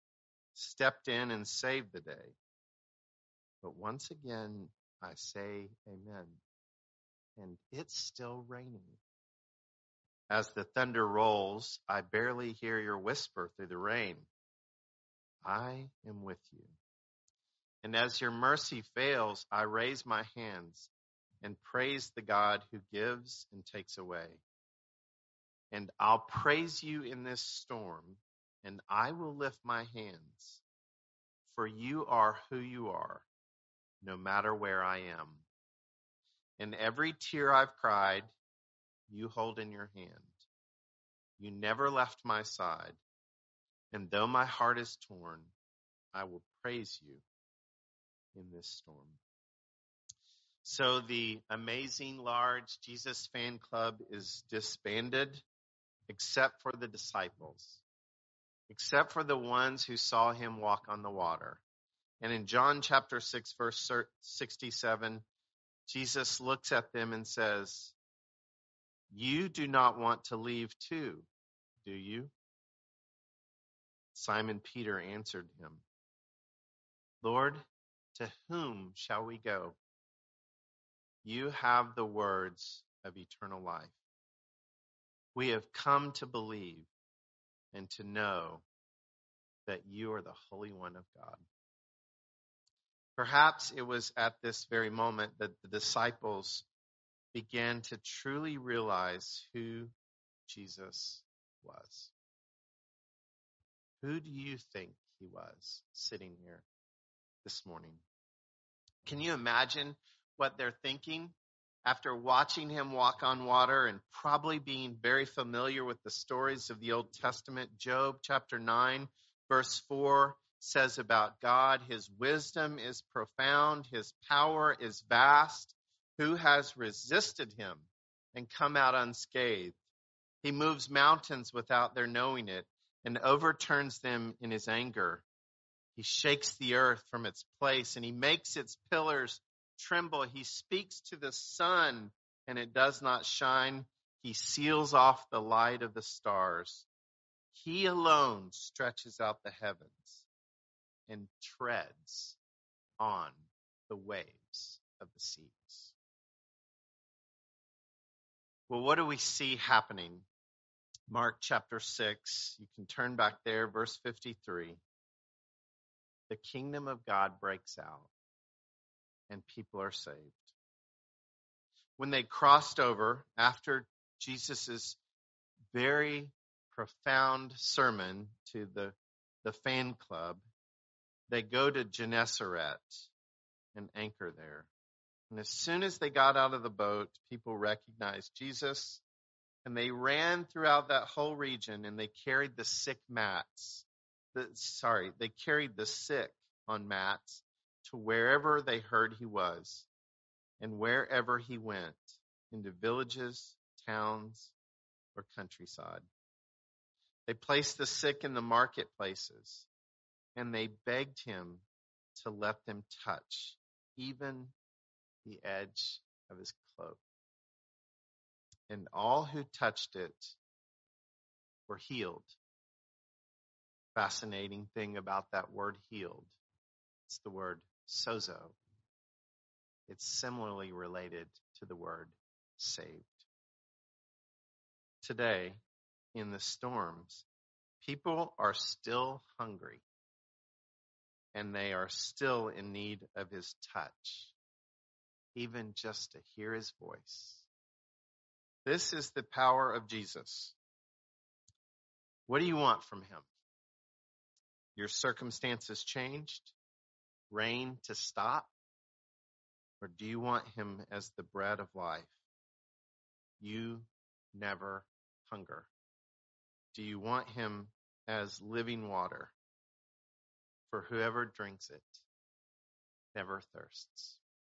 stepped in and saved the day. But once again, I say amen. And it's still raining. As the thunder rolls, I barely hear your whisper through the rain. I am with you. And as your mercy fails, I raise my hands and praise the God who gives and takes away. And I'll praise you in this storm, and I will lift my hands, for you are who you are, no matter where I am. And every tear I've cried, you hold in your hand. You never left my side. And though my heart is torn, I will praise you in this storm. So the amazing large Jesus fan club is disbanded except for the disciples, except for the ones who saw him walk on the water. And in John chapter 6, verse 67, Jesus looks at them and says, You do not want to leave too, do you? Simon Peter answered him, Lord, to whom shall we go? You have the words of eternal life. We have come to believe and to know that you are the Holy One of God. Perhaps it was at this very moment that the disciples began to truly realize who Jesus was. Who do you think he was sitting here this morning? Can you imagine what they're thinking after watching him walk on water and probably being very familiar with the stories of the Old Testament, Job chapter 9, verse 4 says about God, His wisdom is profound, His power is vast. Who has resisted Him and come out unscathed? He moves mountains without their knowing it and overturns them in His anger. He shakes the earth from its place and He makes its pillars tremble. He speaks to the sun and it does not shine. He seals off the light of the stars. He alone stretches out the heavens and treads on the waves of the seas. Well, what do we see happening? Mark chapter 6, you can turn back there, verse 53. The kingdom of God breaks out and people are saved. When they crossed over after Jesus' very profound sermon to the, the fan club, they go to Gennesaret and anchor there. And as soon as they got out of the boat, people recognized Jesus and they ran throughout that whole region and they carried the sick mats. The, sorry, they carried the sick on mats to wherever they heard he was, and wherever he went, into villages, towns, or countryside. They placed the sick in the marketplaces, and they begged him to let them touch even the edge of his cloak. And all who touched it were healed. Fascinating thing about that word healed. It's the word sozo. It's similarly related to the word saved. Today, in the storms, people are still hungry and they are still in need of his touch, even just to hear his voice. This is the power of Jesus. What do you want from him? Your circumstances changed? Rain to stop? Or do you want him as the bread of life? You never hunger. Do you want him as living water? For whoever drinks it never thirsts.